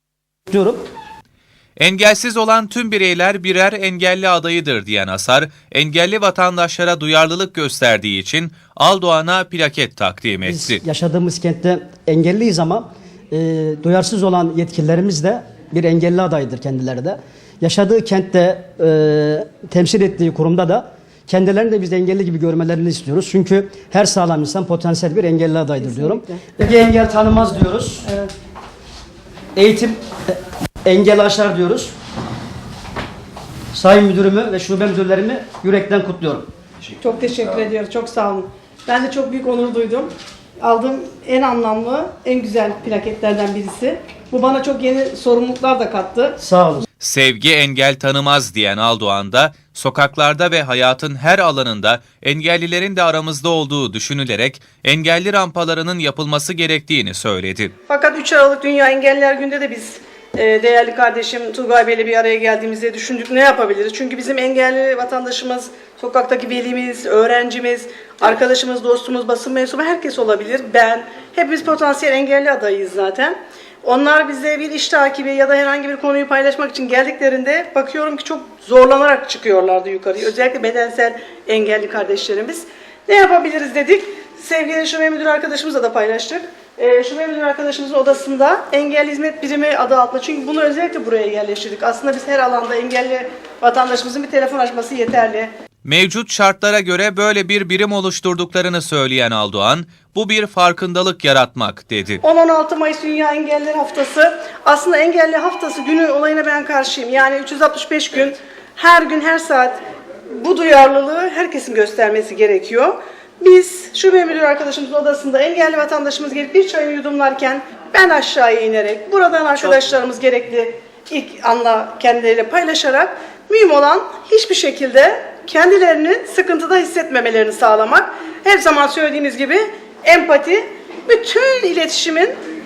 diyorum. Engelsiz olan tüm bireyler birer engelli adayıdır diyen Asar, engelli vatandaşlara duyarlılık gösterdiği için Aldoğan'a plaket takdim Biz etti. yaşadığımız kentte engelliyiz ama e, duyarsız olan yetkililerimiz de bir engelli adayıdır kendileri de. Yaşadığı kentte e, temsil ettiği kurumda da kendilerini de biz engelli gibi görmelerini istiyoruz. Çünkü her sağlam insan potansiyel bir engelli adaydır diyorum. Ege engel tanımaz diyoruz. Eğitim e, engel aşar diyoruz. Sayın müdürümü ve şube müdürlerimi yürekten kutluyorum. Çok teşekkür ediyoruz. Çok sağ olun. Ben de çok büyük onur duydum. Aldığım en anlamlı, en güzel plaketlerden birisi. Bu bana çok yeni sorumluluklar da kattı. Sağ olun. Sevgi engel tanımaz diyen Aldoğan da, sokaklarda ve hayatın her alanında engellilerin de aramızda olduğu düşünülerek engelli rampalarının yapılması gerektiğini söyledi. Fakat 3 Aralık Dünya Engelliler Günü'nde de biz e, değerli kardeşim Turgay Bey'le bir araya geldiğimizde düşündük ne yapabiliriz? Çünkü bizim engelli vatandaşımız, sokaktaki velimiz, öğrencimiz, arkadaşımız, dostumuz, basın mensubu herkes olabilir. Ben, hepimiz potansiyel engelli adayıyız zaten. Onlar bize bir iş takibi ya da herhangi bir konuyu paylaşmak için geldiklerinde bakıyorum ki çok zorlanarak çıkıyorlardı yukarıya. Özellikle bedensel engelli kardeşlerimiz. Ne yapabiliriz dedik. Sevgili şube müdür arkadaşımızla da paylaştık. Ee, şube müdür arkadaşımızın odasında engelli hizmet birimi adı altında. Çünkü bunu özellikle buraya yerleştirdik. Aslında biz her alanda engelli vatandaşımızın bir telefon açması yeterli. Mevcut şartlara göre böyle bir birim oluşturduklarını söyleyen Aldoğan, bu bir farkındalık yaratmak dedi. 10-16 Mayıs Dünya Engelliler Haftası. Aslında engelli haftası günü olayına ben karşıyım. Yani 365 gün, her gün, her saat bu duyarlılığı herkesin göstermesi gerekiyor. Biz şube müdürü arkadaşımızın odasında engelli vatandaşımız gelip bir çayını yudumlarken ben aşağıya inerek buradan arkadaşlarımız gerekli ilk anla kendileriyle paylaşarak mühim olan hiçbir şekilde kendilerini sıkıntıda hissetmemelerini sağlamak. Her zaman söylediğimiz gibi empati bütün iletişimin